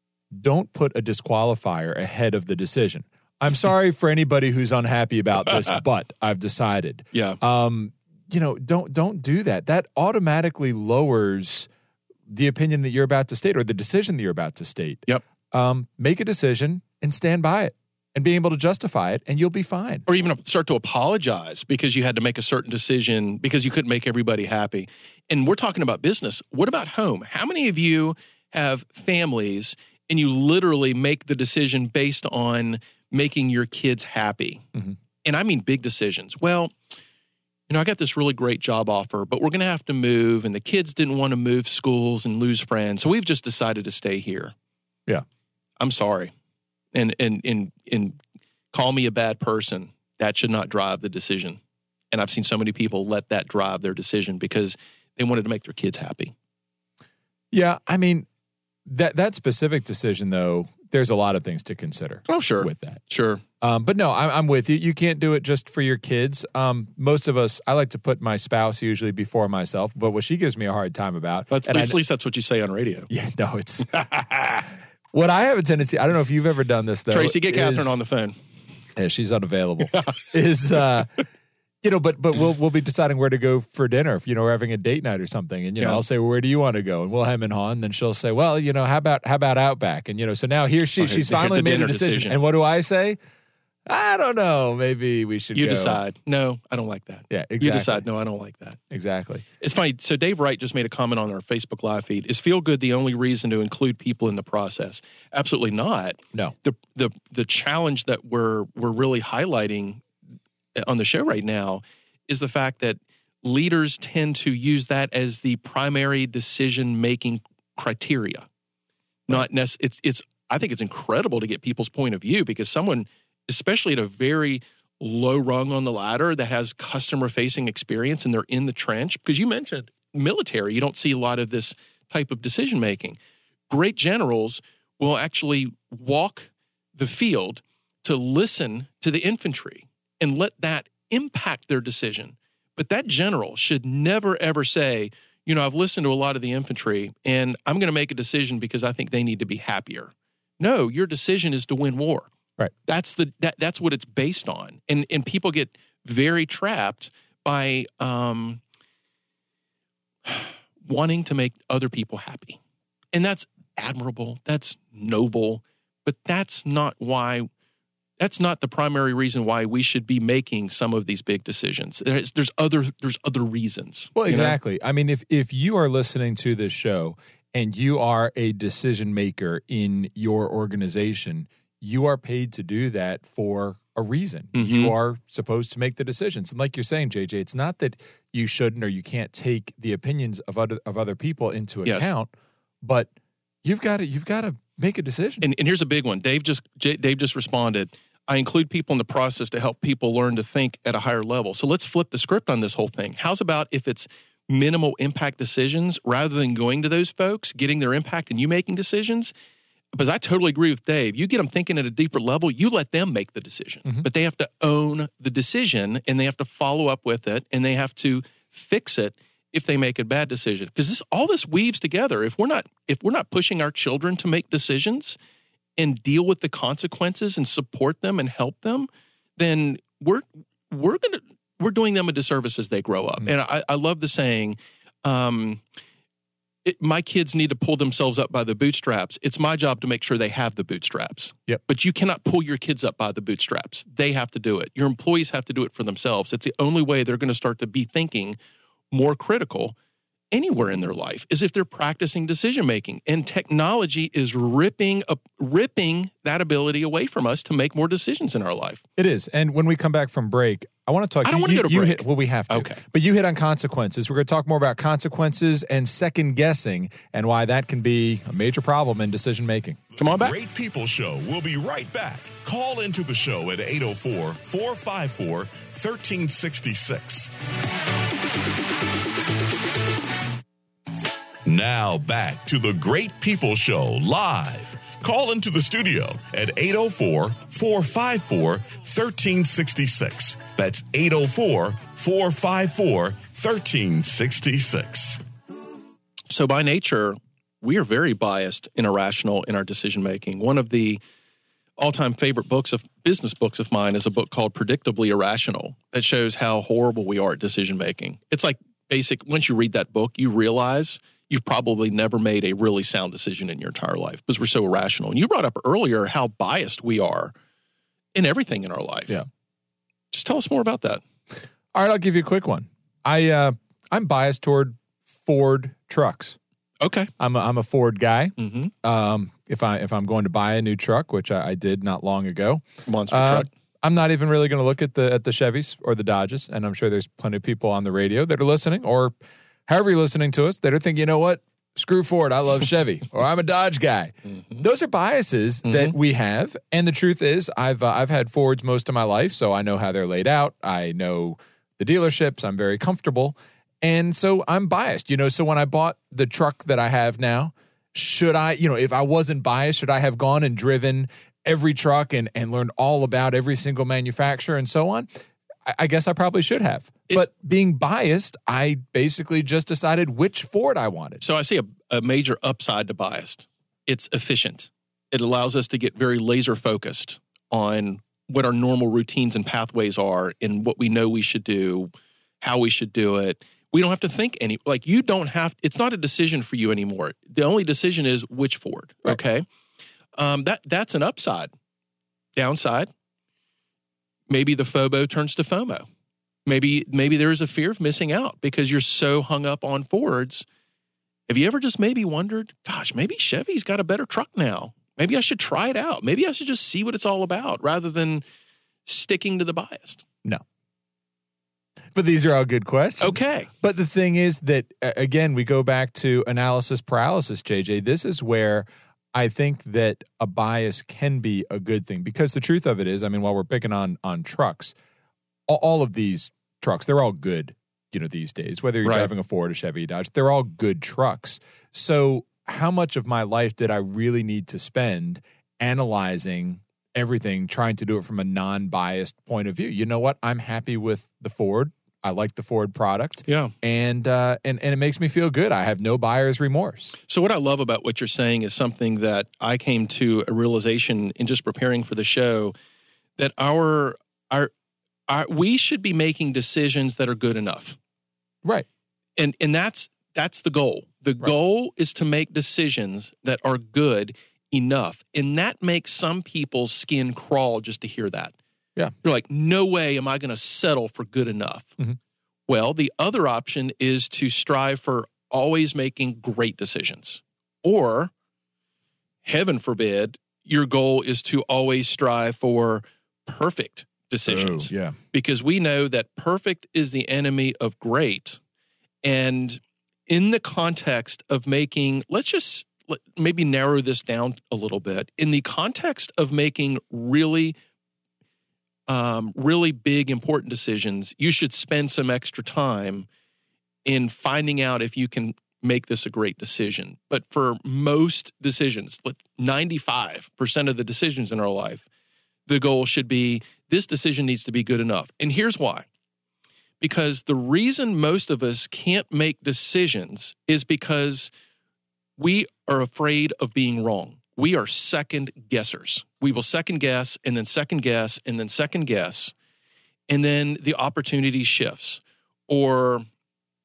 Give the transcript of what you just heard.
Don't put a disqualifier ahead of the decision. I'm sorry for anybody who's unhappy about this, but I've decided. yeah. Um, you know, don't don't do that. That automatically lowers the opinion that you're about to state or the decision that you're about to state. Yep. Um, make a decision and stand by it and be able to justify it, and you'll be fine. or even start to apologize because you had to make a certain decision because you couldn't make everybody happy. And we're talking about business. What about home? How many of you have families and you literally make the decision based on making your kids happy? Mhm. And I mean big decisions. Well, you know, I got this really great job offer, but we're going to have to move, and the kids didn't want to move schools and lose friends. So we've just decided to stay here. Yeah. I'm sorry. And and and and call me a bad person. That should not drive the decision. And I've seen so many people let that drive their decision because they wanted to make their kids happy. Yeah, I mean that that specific decision though. There's a lot of things to consider Oh, sure. with that. Sure. Um, but no, I'm, I'm with you. You can't do it just for your kids. Um, most of us, I like to put my spouse usually before myself, but what she gives me a hard time about. That's, at I- least, at least that's what you say on radio. yeah, no, it's what I have a tendency. I don't know if you've ever done this though. Tracy, get Catherine is- on the phone. Yeah, she's unavailable. is uh, you know, but but we'll we'll be deciding where to go for dinner. If you know we're having a date night or something, and you know Yeah. I'll say, well, where do you want to go? And we'll hem and haw, and then she'll say, well, you know, how about how about Outback? And you know, so now here she Okay, she's finally made a decision. decision. And what do I say? I don't know. Maybe we should. You go. decide. No, I don't like that. Yeah, exactly. You decide. No, I don't like that. exactly. It's funny. So Dave Wright just made a comment on our Facebook live feed. Is feel good the only reason to include people in the process? Absolutely not. No. The the the challenge that we're we're really highlighting on the show right now is the fact that leaders tend to use that as the primary decision making criteria. Not nec- it's it's I think it's incredible to get people's point of view because someone especially at a very low rung on the ladder that has customer facing experience and they're in the trench because you mentioned military you don't see a lot of this type of decision making great generals will actually walk the field to listen to the infantry and let that impact their decision but that general should never ever say you know i've listened to a lot of the infantry and i'm going to make a decision because i think they need to be happier no your decision is to win war Right. that's the that, that's what it's based on and and people get very trapped by um wanting to make other people happy and that's admirable. That's noble, but that's not why. That's not the primary reason why we should be making some of these big decisions. There's, there's other there's other reasons. Well, you know? exactly. I mean, if if you are listening to this show and you are a decision maker in your organization, you are paid to do that for a reason. Mhm. You are supposed to make the decisions. And like you're saying, JJ, it's not that you shouldn't or you can't take the opinions of other of other people into Yes. account, but you've got to you've got to make a decision. And, and here's a big one. Dave just Dave just responded. I include people in the process to help people learn to think at a higher level. So let's flip the script on this whole thing. How's about if it's minimal impact decisions rather than going to those folks, getting their impact, and you making decisions? Because I totally agree with Dave. You get them thinking at a deeper level, you let them make the decision, mm-hmm. but they have to own the decision and they have to follow up with it and they have to fix it if they make a bad decision. Because this all this weaves together. If we're not if we're not pushing our children to make decisions, and deal with the consequences and support them and help them, then we're we're gonna we're doing them a disservice as they grow up. And I, I love the saying, um, it, "My kids need to pull themselves up by the bootstraps. It's my job to make sure they have the bootstraps." Yep. But you cannot pull your kids up by the bootstraps. They have to do it. Your employees have to do it for themselves. It's the only way they're going to start to be thinking more critical anywhere in their life is if they're practicing decision making and technology is ripping up ripping that ability away from us to make more decisions in our life It is. And when we come back from break, I want to talk. I don't you- wanna you- go to you break. Hit, well, we have to. Okay. But you hit on consequences. We're going to talk more about consequences and second guessing and why that can be a major problem in decision making. come on back Great People Show. We'll be right back. Call into the show at 804 454 1366. Now back to the Great People Show live. Call into the studio at 804 454 1366. That's 804 454 1366. so by nature we are very biased and irrational in our decision making one of the all-time favorite books of business books of mine is a book called predictably irrational that shows how horrible we are at decision making it's like basic once you read that book you realize you've probably never made a really sound decision in your entire life because we're so irrational and you brought up earlier how biased we are in everything in our life Yeah. just tell us more about that All right, I'll give you a quick one. I uh, I'm biased toward Ford trucks. okay I'm a, I'm a Ford guy. mm-hmm. Um, if I if I'm going to buy a new truck, which I, I did not long ago, monster uh, truck I'm not even really going to look at the at the Chevys or the Dodges, and I'm sure there's plenty of people on the radio that are listening, or however you're listening to us, that are thinking, you know what, screw Ford, I love Chevy, or I'm a Dodge guy. Those are biases that we have, and the truth is, I've uh, I've had Fords most of my life, so I know how they're laid out. I know the dealerships. I'm very comfortable, and so I'm biased. You know, so when I bought the truck that I have now, should I, you know, if I wasn't biased, should I have gone and driven every truck and, and learned all about every single manufacturer and so on? I, guess I probably should have. but being biased, I basically just decided which Ford I wanted. So I see a, a major upside to biased. It's efficient. It allows us to get very laser focused on what our normal routines and pathways are and what we know we should do, how we should do it. We don't have to think any like you don't have it's not a decision for you anymore. The only decision is which Ford. Right. Okay. Um, that that's an upside. Downside, maybe the FOBO turns to FOMO. Maybe maybe there is a fear of missing out because you're so hung up on Fords. Have you ever just maybe wondered, gosh, maybe Chevy's got a better truck now? Maybe I should try it out. Maybe I should just see what it's all about rather than sticking to the biased. No. But these are all good questions. Okay. But the thing is that again, we go back to analysis paralysis, JJ. This is where I think that a bias can be a good thing because the truth of it is, I mean, while we're picking on on trucks, all, all of these trucks, they're all good, you know, these days. Whether you're Right. driving a Ford, a Chevy, a Dodge, they're all good trucks. So, how much of my life did I really need to spend analyzing everything, trying to do it from a non-biased point of view? You know what? I'm happy with the Ford. I like the Ford product Yeah. and uh, and and it makes me feel good. I have no buyer's remorse. So what I love about what you're saying is something that I came to a realization in just preparing for the show that our our our we should be making decisions that are good enough. Right. and and that's that's the goal. The goal is to make decisions that are good enough. And that makes some people's skin crawl just to hear that. Yeah. They're like, no way am I going to settle for good enough. Mhm. Well, the other option is to strive for always making great decisions. Or, heaven forbid, your goal is to always strive for perfect decisions Oh, yeah. because we know that perfect is the enemy of great. And in the context of making, let's just maybe narrow this down a little bit. In the context of making really, um, really big, important decisions, you should spend some extra time in finding out if you can make this a great decision. But for most decisions, like 95% of the decisions in our life, the goal should be this decision needs to be good enough. And here's why. Because the reason most of us can't make decisions is because we are afraid of being wrong. We are second guessers. We will second guess and then second guess and then second guess. And then the opportunity shifts. Or